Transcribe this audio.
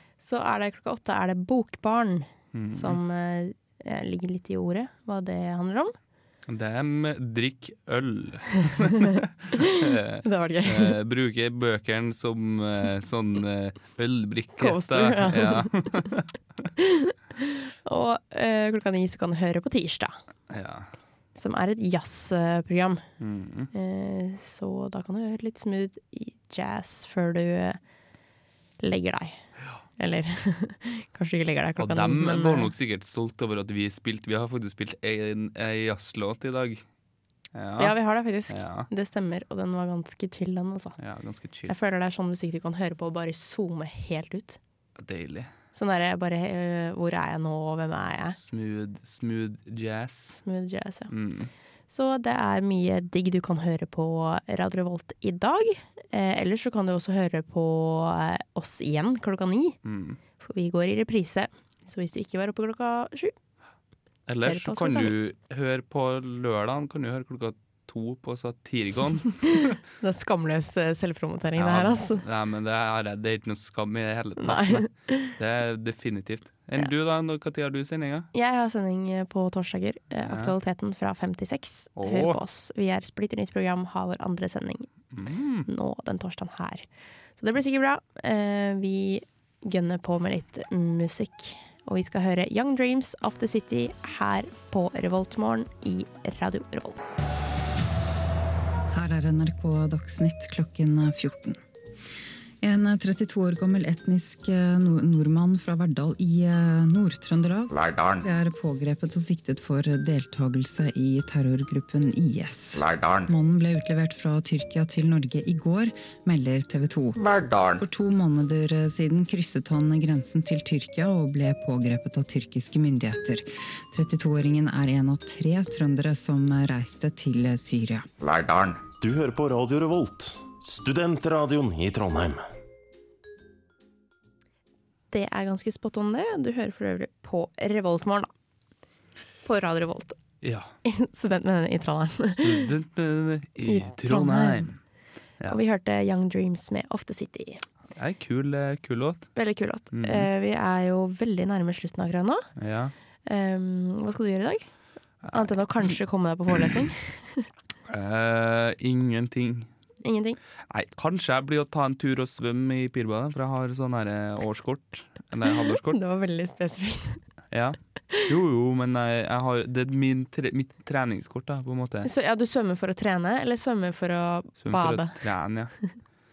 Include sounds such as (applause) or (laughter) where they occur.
Så er det klokka åtte er det Bokbarn, mm. som eh, ligger litt i ordet hva det handler om. De drikker øl. (laughs) Det var det gøy. Eh, bruker bøkene som eh, sånn ølbrikke. Coaster, ja. ja. (laughs) Og eh, klokka ni så kan du høre på tirsdag, ja. som er et jazzprogram. Mm Eh, så da kan du høre litt smooth jazz før du eh, legger deg. Eller (laughs) kanskje ikke legger deg Og klokka dem ni, men var eh, nok sikkert stolt over at vi spilte Vi har faktisk spilt en, en jazzlåt i dag. ja, vi har det faktisk. Ja. Det stemmer, og den var ganske chill, den, altså. Ja, ganske chill. Jeg føler det er sånn musikk du kan høre på og bare zoome helt ut. Deilig. Sånn derre bare øh, Hvor er jeg nå, og hvem er jeg? Smooth, smooth jazz. Smooth jazz, ja. Mm. Så det er mye digg du kan høre på Radio Revolt i dag. Eh, ellers så kan du også høre på eh, oss igjen klokka ni, Mm. for vi går i reprise. Så hvis du ikke var oppe klokka sju Ellers så kan du høre på lørdagen kan du høre klokka to på Satirgon. (laughs) Det er skamløs selvpromotering selvpromotering, det her, altså. Nei, men det er, det er ikke noe skam i det hele tatt. Det er definitivt. Enn du, da? Når har du sendinga? Jeg har sending eh, på torsdager. eh, Aktualiteten fra fem til seks. Hør på oss. Vi er splitter nytt program, har vår andre sending Mm. nå den torsdagen her. Så det blir sikkert bra. Eh, vi gønner på med litt musikk. Og vi skal høre Young Dreams of the City her på Revoltmorgen i Radio Revolt. Her er NRK Dagsnytt klokken 14. En 32 år gammel etnisk eh, nord nordmann fra Verdal i eh, Nord-Trøndelag Verdalen. er pågrepet og siktet for deltakelse i terrorgruppen IS. Verdalen. Mannen ble utlevert fra Tyrkia til Norge i går, melder TV 2. Verdalen. For to måneder eh, siden krysset han grensen til Tyrkia og ble pågrepet av tyrkiske myndigheter. 32-åringen er en av tre trøndere som reiste til Syria. Verdalen. Du hører på Radio Revolt, studentradioen i Trondheim. Det er ganske spot on, det. Du hører for øvrig på Revoltmorgen, da. På Radio Revolt. Ja. (laughs) Studentmennene i Trondheim. Studentmennene i I Trondheim. Ja. Og vi hørte Young Dreams med Off the City. Det er en kul, eh, kul låt. Veldig kul låt. Mm. Eh, vi er jo veldig nærme slutten akkurat nå. Ja. Um, hva skal du gjøre i dag? Annet enn å kanskje komme deg på forelesning? uh, (laughs) ingenting. Ingenting. Nei, kanskje jeg blir å ta en tur og svømme i Pirbadet, for jeg har sånn her eh, årskort. Eller (laughs) halvårskort. Det var veldig spesifikt. (laughs) Ja. Jo, jo, men jeg, jeg har, det er min tre, mitt treningskort, da, på en måte. Så ja, du svømmer for å trene, eller svømmer for å svømmer bade? For å trene, ja. (laughs)